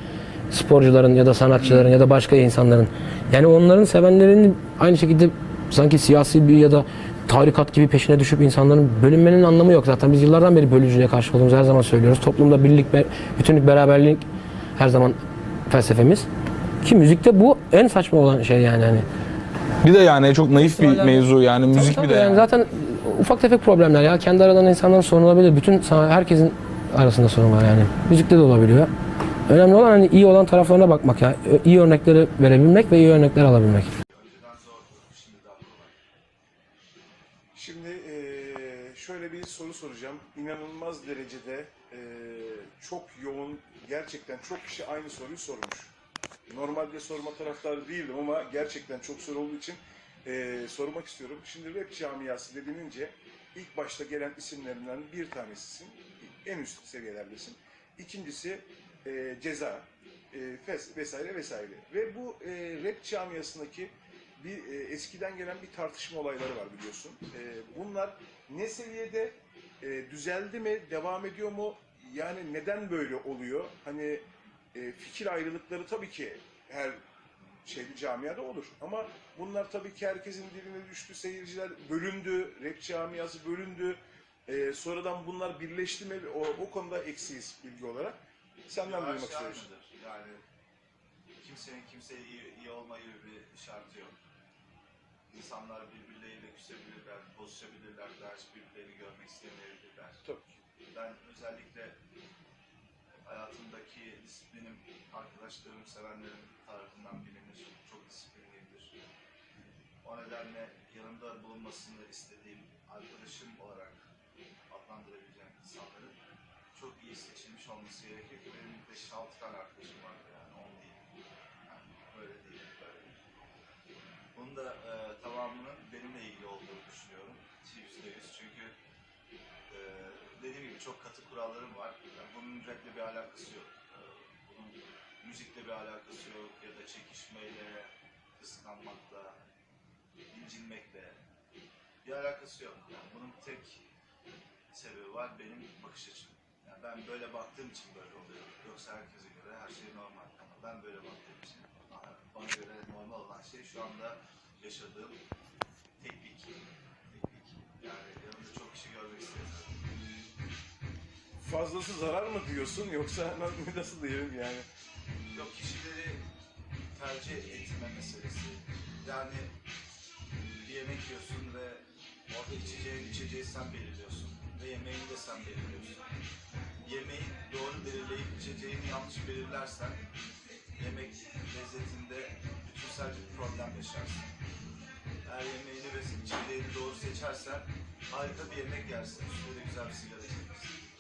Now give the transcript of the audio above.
Sporcuların ya da sanatçıların ya da başka insanların. Yani onların sevenlerinin aynı şekilde sanki siyasi bir ya da tarikat gibi peşine düşüp insanların bölünmenin anlamı yok zaten. Biz yıllardan beri bölücülüğe karşı olduğumuzu her zaman söylüyoruz. Toplumda birlik, be- bütünlük, beraberlik her zaman felsefemiz. Ki müzikte bu en saçma olan şey yani. hani. Bir de yani çok naif bir Festivaller- mevzu yani müzik Tabii bir de yani yani. zaten ufak tefek problemler ya. Kendi aralarında insanların sorunu olabilir. Bütün sana- herkesin arasında sorun var yani. Müzikte de olabiliyor. Önemli olan hani iyi olan taraflarına bakmak ya. Ö- İyi örnekleri verebilmek ve iyi örnekler alabilmek. Şimdi eee, şöyle bir soru soracağım. İnanılmaz derecede eee, çok yoğun, gerçekten çok kişi aynı soruyu sormuş. Normalde sorma taraftarı değildim ama gerçekten çok soru olduğu için eee, sormak istiyorum. Şimdi rap camiası dediğince ilk başta gelen isimlerinden bir tanesisin. En üst seviyelerdesin. İkincisi eee, ceza, eee, fes vesaire vesaire. Ve bu eee, rap camiasındaki bir e, eskiden gelen bir tartışma olayları var biliyorsun. E, bunlar ne seviyede e, düzeldi mi, devam ediyor mu? Yani neden böyle oluyor? Hani e, fikir ayrılıkları tabii ki her şeyli camiada olur. Ama bunlar tabii ki herkesin diline düştü. Seyirciler bölündü, rap camiası bölündü. E, sonradan bunlar birleşti mi? O, o konuda eksiyiz bilgi olarak. Senden duymak aynıdır. Yani kimsenin kimseye iyi, iyi olma gibi bir şartı yok. İnsanlar birbirleriyle küsebilirler, bozuşabilirler, ders birbirlerini görmek istemeyebilirler. Tabii. Ben özellikle hayatımdaki disiplinim, arkadaşlarım, sevenlerim tarafından bilinir. Çok disiplinliyimdir. O nedenle yanımda bulunmasını istediğim arkadaşım olarak adlandırabileceğim insanların çok iyi seçilmiş olması gerekir ki benim 5-6 tane arkadaşım var yani 10 değil. Yani böyle değil. Böyle. Bunun da e, tamamının benimle ilgili olduğunu düşünüyorum. Yüzde yüz çünkü çok katı kurallarım var. Yani bunun raple bir alakası yok. E, bunun müzikle bir alakası yok ya da çekişmeyle, kıskanmakla, incinmekle bir alakası yok. Yani bunun tek sebebi var benim bakış açım. Yani ben böyle baktığım için böyle oluyor. Yoksa herkese göre her şey normal. Ama ben böyle baktığım için bana göre normal olan şey şu anda yaşadığım Fazlası zarar mı diyorsun yoksa na- nasıl diyelim yani? Yok kişileri tercih etme meselesi. Yani bir yemek yiyorsun ve orada içeceğin içeceği sen belirliyorsun. Ve yemeğini de sen belirliyorsun. Yemeği doğru belirleyip içeceğini yanlış belirlersen yemek lezzetinde bütünsel bir problem yaşarsın. Eğer yemeğini ve içeceğini doğru seçersen harika bir yemek yersin. Üstüne de güzel bir sigara içersin.